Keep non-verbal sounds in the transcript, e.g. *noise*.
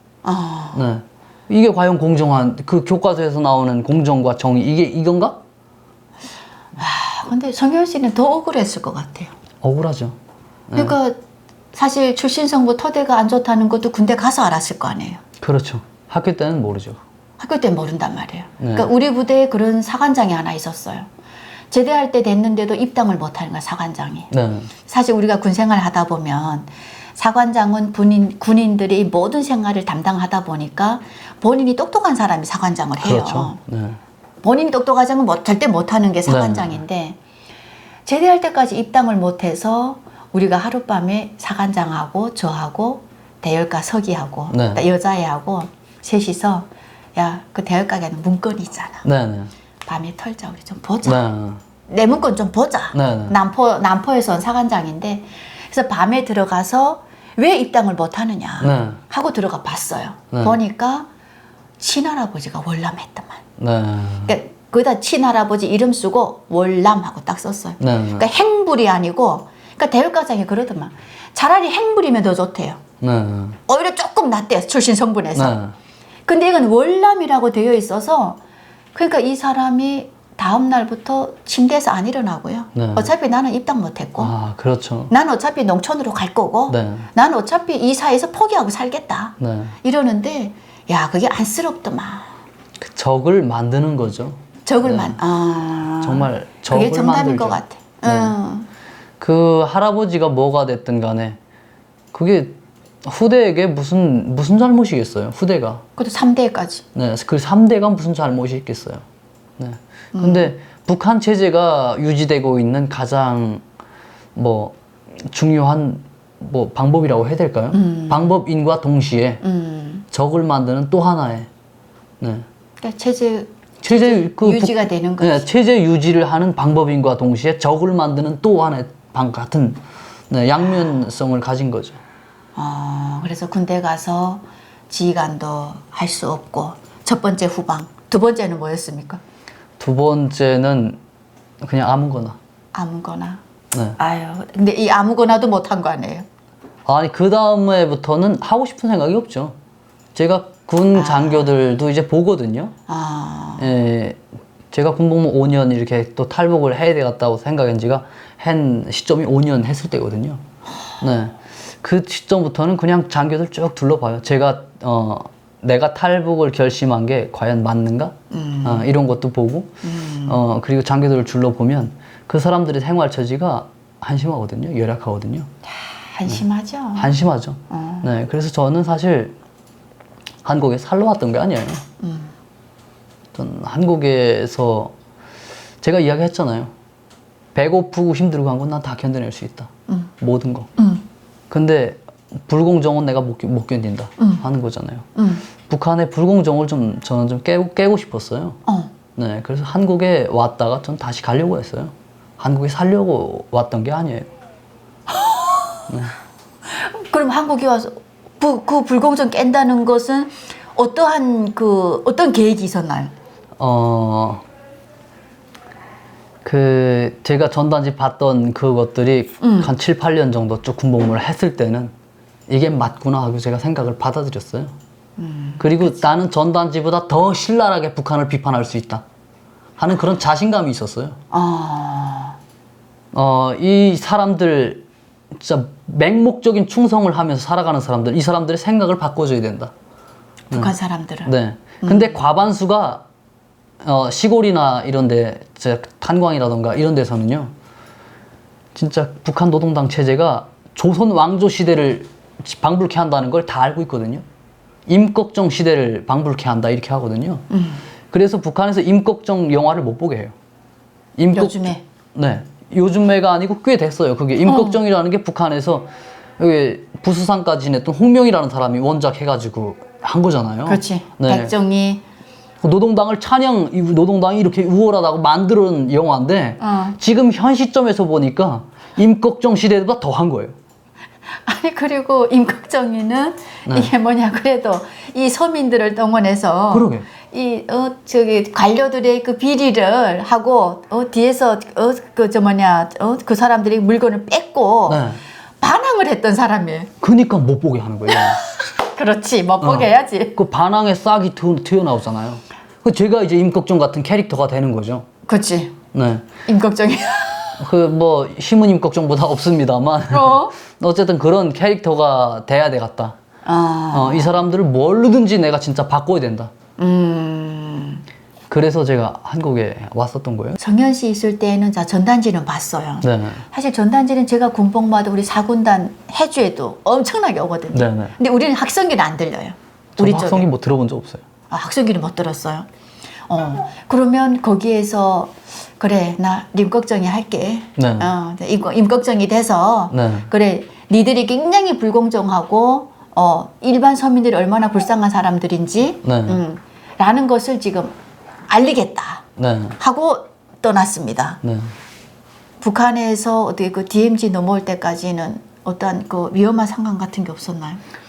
어, 네. 이게 과연 공정한 그 교과서에서 나오는 공정과 정의 이게 이건가? 아, 근데 성현 씨는 더 억울했을 것 같아요. 억울하죠. 그러니까 사실 출신성부 토대가 안 좋다는 것도 군대 가서 알았을 거 아니에요. 그렇죠. 학교 때는 모르죠. 학교 때 모른단 말이에요. 네. 그러니까 우리 부대에 그런 사관장이 하나 있었어요. 제대할 때 됐는데도 입당을 못하는 거야 사관장이. 네. 사실 우리가 군 생활 하다 보면 사관장은 군인 군인들이 모든 생활을 담당하다 보니까 본인이 똑똑한 사람이 사관장을 해요. 그렇죠. 네. 본인이 똑똑하지 않으면 못- 절대 못하는 게 사관장인데 제대할 때까지 입당을 못해서 우리가 하룻밤에 사관장하고 저하고 대열가 서기하고 네. 여자애하고 셋이서 야 그 대열가게는 문건이 있잖아 네. 네. 밤에 털자 우리 좀 보자 네. 내 문건 좀 보자 네, 네. 남포 남포에서 온 사관장인데 그래서 밤에 들어가서 왜 입당을 못 하느냐 네. 하고 들어가 봤어요 네. 보니까 친할아버지가 월남했더만 네. 그러니까 거기다 친할아버지 이름 쓰고 월남하고 딱 썼어요. 네. 그러니까 행불이 아니고 그러니까 대열과장이 그러더만 차라리 행불이면 더 좋대요. 네. 오히려 조금 낫대요 출신 성분에서. 네. 근데 이건 월남이라고 되어 있어서 그러니까 이 사람이 다음 날부터 침대에서 안 일어나고요. 네. 어차피 나는 입당 못했고, 아, 그렇죠. 난 어차피 농촌으로 갈 거고, 네. 난 어차피 이 사회에서 포기하고 살겠다. 네. 이러는데 야 그게 안쓰럽더만. 그 적을 만드는 거죠. 적을만. 아 정말 적을 그게 정답인 만들죠. 것 같아. 네. 응. 그 할아버지가 뭐가 됐든 간에 그게 후대에게 무슨 무슨 잘못이겠어요? 후대가. 그것도 3대까지. 네, 그 3대가 무슨 잘못이 있겠어요. 네. 근데 북한 체제가 유지되고 있는 가장 뭐 중요한 뭐 방법이라고 해야 될까요? 방법인과 동시에 음. 적을 만드는 또 하나의 네. 그러니까 체제 체제 그 유지가 북- 되는 거지. 네, 체제 유지를 하는 방법인과 동시에 적을 만드는 또 하나의 방 같은 네, 양면성을 가진 거죠. 어, 그래서 군대 가서 지휘관도 할 수 없고 첫 번째 후방, 두 번째는 뭐였습니까? 두 번째는 그냥 아무거나. 아무거나. 네. 아유, 근데 이 아무거나도 못한 거 아니에요? 아니 그 다음에부터는 하고 싶은 생각이 없죠. 제가 군 장교들도 이제 보거든요. 아, 예, 제가 군복무 5년 이렇게 또 탈북을 해야 되겠다고 생각한 지가 한 시점이 5년 했을 때거든요. 네. 그 시점부터는 그냥 장교들 쭉 둘러봐요. 제가 어 내가 탈북을 결심한 게 과연 맞는가? 어, 이런 것도 보고 어 그리고 장교들을 둘러보면 그 사람들의 생활 처지가 한심하거든요. 열악하거든요. 한심하죠. 한심하죠. 어. 네, 그래서 저는 사실 한국에 살러 왔던 게 아니에요. 음. 전 한국에서 제가 이야기했잖아요. 배고프고 힘들고 한 건 난 다 견뎌낼 수 있다. 음. 모든 거. 음, 근데 불공정은 내가 못, 견- 못 견딘다 음. 하는 거잖아요. 음, 북한의 불공정을 좀 저는 좀 깨고, 깨고 싶었어요. 어. 네, 그래서 한국에 왔다가 전 다시 가려고 했어요. 한국에 살려고 왔던 게 아니에요. *laughs* 그럼 한국에 와서 부, 그 불공정 깬다는 것은 어떠한 그 어떤 계획이 있었나요? 어, 그, 제가 전단지 봤던 그것들이 음. 한 7, 8년 정도 쭉 군복무를 했을 때는 이게 맞구나 하고 제가 생각을 받아들였어요. 음. 그리고 나는 전단지보다 더 신랄하게 북한을 비판할 수 있다. 하는 그런 자신감이 있었어요. 아, 어, 이 사람들, 진짜 맹목적인 충성을 하면서 살아가는 사람들, 이 사람들의 생각을 바꿔줘야 된다. 북한 사람들은. 네. 근데 과반수가 어, 시골이나 이런데 제 탄광이라던가 이런 데서는요. 진짜 북한 노동당 체제가 조선 왕조 시대를 방불케 한다는 걸 다 알고 있거든요. 임꺽정 시대를 방불케 한다 이렇게 하거든요. 그래서 북한에서 임꺽정 영화를 못 보게 해요. 임꺽 요즘에 네. 요즘매가 아니고 꽤 됐어요. 그게 임꺽정이라는 게 북한에서 여기 부수상까지 지냈던 홍명이라는 사람이 원작 해가지고 한 거잖아요. 그렇지. 네. 백정이 노동당을 찬양, 이 노동당이 이렇게 우월하다고 만드는 영화인데 어. 지금 현 시점에서 보니까 임꺽정 시대보다 더한 거예요. *laughs* 아니 그리고 임꺽정이는 네. 이게 뭐냐 그래도 이 서민들을 동원해서 그러게. 이 어 저기 관료들의 그 비리를 하고 어 뒤에서 어 그 저 뭐냐 어 그 사람들이 물건을 뺏고 네. 반항을 했던 사람이에요. 그니까 못 보게 하는 거예요. *laughs* 그렇지 못 어. 보게 해야지. 그 반항의 싹이 튀어- 튀어나오잖아요. 그 제가 이제 임꺽정 같은 캐릭터가 되는 거죠. 그렇지 네. 임꺽정이. *laughs* 그뭐 힘은 임꺽정보다 없습니다만 어. *laughs* 어쨌든 그런 캐릭터가 돼야 되겠다. 아. 어, 이 사람들을 뭘로든지 내가 진짜 바꿔야 된다. 음. 그래서 제가 한국에 왔었던 거예요. 정현 씨 있을 때는 자 전단지는 봤어요. 네. 사실 전단지는 제가 군복마다 우리 사군단 해주에도 엄청나게 오거든요. 네네. 근데 우리는 학성기는 안 들려요. 저 우리 쪽에. 뭐 들어본 적 없어요. 아, 학성기는 못 들었어요. 어, 그러면 거기에서 그래 나 임꺽정이 할게. 네. 어, 임, 임꺽정이 돼서 네. 그래 니들이 굉장히 불공정하고 어, 일반 서민들이 얼마나 불쌍한 사람들인지 네. 음, 라는 것을 지금 알리겠다 네. 하고 떠났습니다. 네. 북한에서 어떻게 그 DMZ 넘어올 때까지는 어떤 그 위험한 상황 같은 게 없었나요?